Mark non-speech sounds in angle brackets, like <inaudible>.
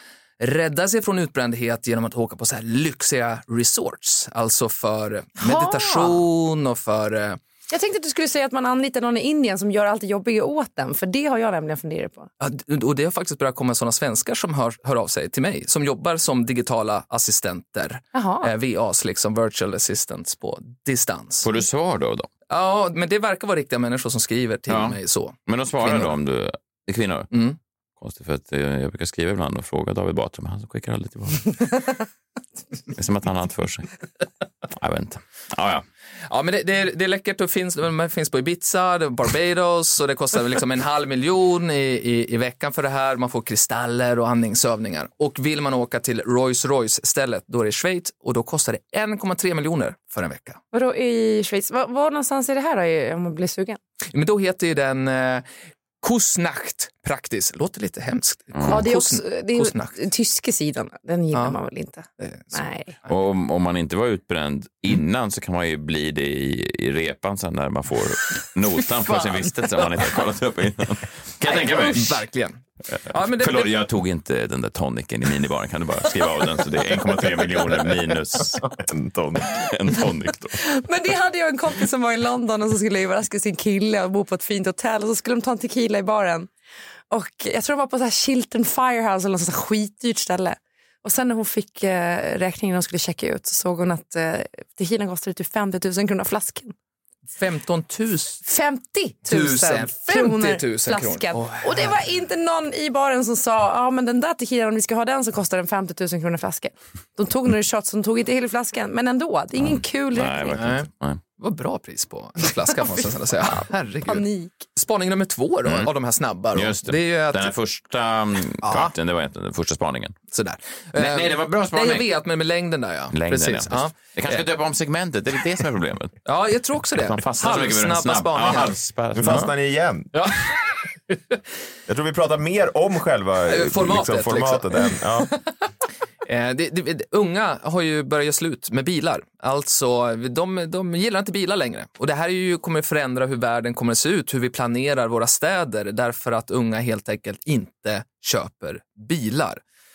rädda sig från utbrändhet genom att åka på så här lyxiga resorts, alltså för meditation och för eh, Jag tänkte att du skulle säga att man anlitar någon i Indien som gör allt det jobbiga åt den, för det har jag nämligen funderat på. Ja, d- och det har faktiskt börjat komma sådana svenskar som hör, hör av sig till mig, som jobbar som digitala assistenter, Jaha. eh, VAs, liksom virtual assistants på distans. Får du svar då? då? Ja, men det verkar vara riktiga människor som skriver till Ja. mig så. Men de svarar Kvinnor. då om du det är kvinnor? Mm. Konstigt för att eh, jag brukar skriva ibland och fråga David Batra men han skickar aldrig tillbaka. <laughs> det är som att han har allt för sig. Jag vet inte. Ja, ja. Ja, men det, det, är, det är läckert och finns, de finns på Ibiza, det är Barbados och det kostar väl liksom en halv miljon i, i, i veckan för det här. Man får kristaller och andningsövningar. Och vill man åka till Rolls Royce-stället, då är det Schweiz och då kostar det 1,3 miljoner för en vecka. Vadå i Schweiz? Var, var någonstans är det här då, om man blir sugen? Men då heter ju den eh, Kusnacht Praktis. Låter lite hemskt. eh, Ja, det är också det är Kusnacht. ju, tyska sidan. Den gillar Ja. man väl inte? Nej. Och om, om man inte var utbränd innan så kan man ju bli det i, i repan sen när man <laughs> får notan för sin vistelse om man inte har kollat upp innan. Kan jag tänka mig. Verkligen. Ja, men <laughs> det, Förlåt, det- jag tog inte den där toniken i minibaren. Kan du bara skriva av den? Så <laughs> det är 1,3 miljoner minus En ton. en tonic. Då. Men det hade jag en kompis som var i London och som skulle överraska sin kille och bo på ett fint hotell och så skulle de ta en tequila i baren. Och jag tror de var på så här Chilton Firehouse eller något sånt här skitdyrt ställe. Och sen när hon fick eh, räkningen och skulle checka ut så såg hon att eh, tequilan kostade typ 50 000 kronor flaskan. 15 000. 50 Tusen. 000 kronor 50 000 flaskan. kronor. Åh, och det var inte någon i baren som sa ja men den där tequilan om vi ska ha den så kostar den 50 000 kronor flaskan. De tog några shots, de tog inte hela flaskan men ändå, det är ingen kul Nej, räkning. verkligen inte. Nej. Vad bra pris på en flaska måste jag säga. Herregud. Panik. Spaning nummer två då, av de här snabba. Då. Mm. Just det. är ju Den här att, första mm, kvarten, det var egentligen den första spaningen. sådär. Eh, Nej, nej, det var bra spaning. Nej, jag vet, men med längden där ja. Längden, Precis. ja. Ja. Jag kanske ska döpa om segmentet, det är det som är problemet. ja, jag tror också det. Man fastnar så mycket vid den Halvsnabba snabba. spaningar. Ja, halvspärr. Nu fastnar ni igen. Ja. <laughs> Jag tror vi pratar mer om själva eh, formatet, liksom, formatet än... Ja. Eh, det, det, det, unga har ju börjat göra slut med bilar. Alltså, de, de gillar inte bilar längre. Och det här är ju, kommer förändra hur världen kommer att se ut, hur vi planerar våra städer, därför att unga helt enkelt inte köper bilar.